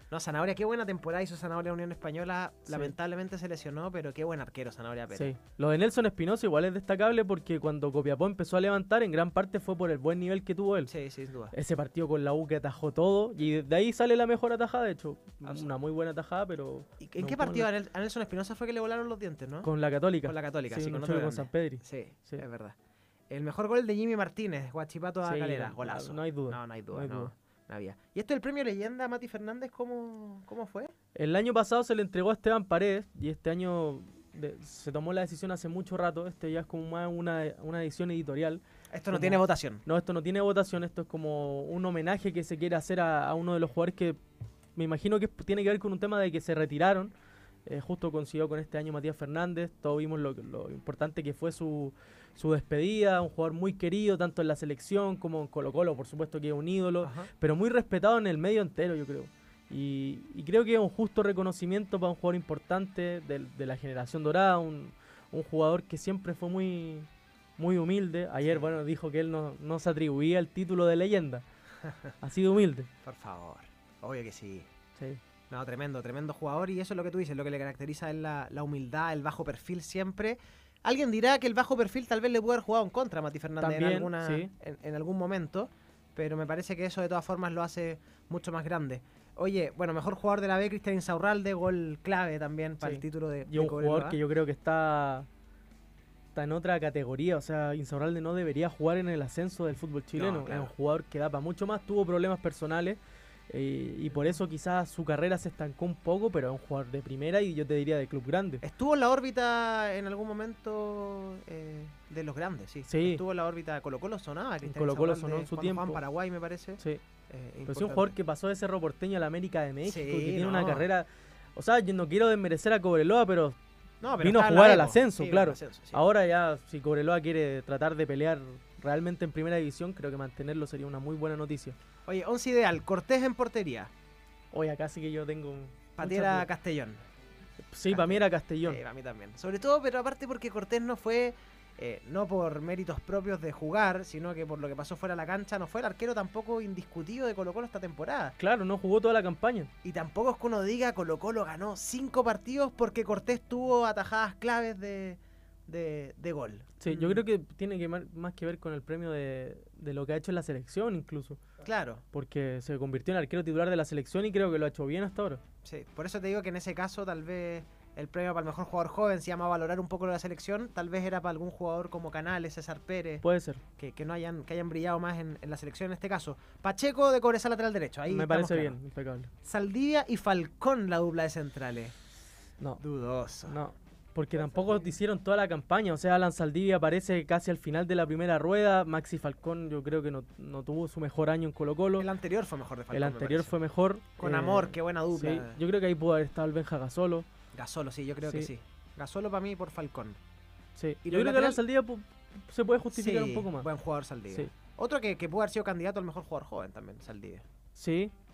No, Zanahoria, qué buena temporada hizo Zanahoria en Unión Española. Sí. Lamentablemente se lesionó, pero qué buen arquero Zanahoria Pérez. Sí. Lo de Nelson Espinosa igual es destacable porque cuando Copiapó empezó a levantar, en gran parte fue por el buen nivel que tuvo él. Sí, sin duda. Ese partido con la U que atajó todo y de ahí sale la mejor atajada, de hecho. Una muy buena atajada, pero ¿Y ¿En no, qué ¿cómo partido no? a Nel- a Nelson Espinosa fue que le volaron los dientes, no? con la Católica. ¿Ah? Con la Católica, sí, sí, con con, otro con grande. San Pedri. Sí, Sí. es verdad. El mejor gol de Jimmy Martínez, Guachipato a Sí, Calera, no- golazo. no hay duda, No, no hay duda, no, no hay duda. no había. ¿Y esto del premio leyenda, Mati Fernández, cómo, cómo fue? El año pasado se le entregó a Esteban Paredes y este año de- se tomó la decisión hace mucho rato. Este ya es como más una, una edición editorial. Esto no Como- tiene votación. No, esto no tiene votación, esto es como un homenaje que se quiere hacer a, a uno de los jugadores que me imagino que tiene que ver con un tema de que se retiraron. Eh, justo coincidió con este año Matías Fernández, todos vimos lo, lo importante que fue su, su despedida, un jugador muy querido tanto en la selección como en Colo Colo, por supuesto que es un ídolo, Ajá. pero muy respetado en el medio entero, yo creo. Y, y creo que es un justo reconocimiento para un jugador importante del- de, la generación dorada, un, un jugador que siempre fue muy, muy humilde. Ayer, bueno, dijo que él no, no se atribuía el título de leyenda. Ha sido humilde. Por favor, obvio que sí. Sí, No, tremendo, tremendo jugador. Y eso es lo que tú dices, lo que le caracteriza es la, la humildad, el bajo perfil siempre. Alguien dirá que el bajo perfil tal vez le puede haber jugado en contra a Mati Fernández en, También, alguna- sí. en- en algún momento, pero me parece que eso de todas formas lo hace mucho más grande. Oye, bueno, mejor jugador de la B, Cristian Insaurralde, gol clave también para Sí. el título de, Y de un Cobreloa. jugador que yo creo que está, está en otra categoría. O sea, Insaurralde no debería jugar en el ascenso del fútbol chileno. claro. Es un jugador que da para mucho más. Tuvo problemas personales eh, y por eso quizás su carrera se estancó un poco, pero es un jugador de primera y yo te diría de club grande. Estuvo en la órbita en algún momento eh, de los grandes, sí. Sí. Estuvo en la órbita de Colo Colo, sonaba. Cristian Colo-Colo Insaurralde sonó en su cuando tiempo. jugaba en Paraguay, me parece. Sí. Eh, Pero sí, un importante. jugador que pasó de Cerro Porteño a la América de México, Sí, que tiene una no. carrera. O sea, yo no quiero desmerecer a Cobreloa, pero No, vino a estaba en jugar B, al po. ascenso, Sí, claro. al ascenso, sí. ahora ya, si Cobreloa quiere tratar de pelear realmente en primera división, creo que mantenerlo sería una muy buena noticia. Oye, once ideal, Cortés en portería, Hoy acá sí que yo tengo. muchas Patiera dudas. Castellón. Sí, para mí era Castellón. Sí, para mí también. Sobre todo, pero aparte porque Cortés no fue, eh, no por méritos propios de jugar, sino que por lo que pasó fuera de la cancha, no fue el arquero tampoco indiscutido de Colo Colo esta temporada. Claro, no jugó toda la campaña. Y tampoco es que uno diga Colo Colo ganó cinco partidos porque Cortés tuvo atajadas claves de, de, de gol. Sí, yo Mm, creo que tiene que mar- más que ver con el premio de, de lo que ha hecho en la selección, incluso. Claro, Porque se convirtió en arquero titular de la selección y creo que lo ha hecho bien hasta ahora. sí. Por eso te digo que en ese caso tal vez el premio para el mejor jugador joven se llama valorar un poco la selección, tal vez era para algún jugador como Canales, César Pérez. Puede ser. que, que no hayan, que hayan brillado más en, en la selección en este caso. Pacheco de Cobresal lateral derecho, ahí Me estamos parece claros. bien, impecable. Saldivia y Falcón la dupla de centrales. No, Dudoso. No, porque tampoco hicieron toda la campaña. O sea, Alan Saldivia aparece casi al final de la primera rueda. Maxi Falcón, yo creo que no, no tuvo su mejor año en Colo-Colo. El anterior fue mejor de Falcón. El me anterior parece. fue mejor. Con Eh, amor, qué buena sí, dupla. yo creo que ahí pudo haber estado el Benja Gasolo. Gasolo, sí, yo creo que Sí. sí. Gasolo para mí y por Falcón. Sí. ¿Y Yo lo creo que Alan lateral? Saldivia pu- se puede justificar Sí, un poco más. Buen jugador Saldivia. Sí. Otro que, que pudo haber sido candidato al mejor jugador joven también, Saldivia. Sí,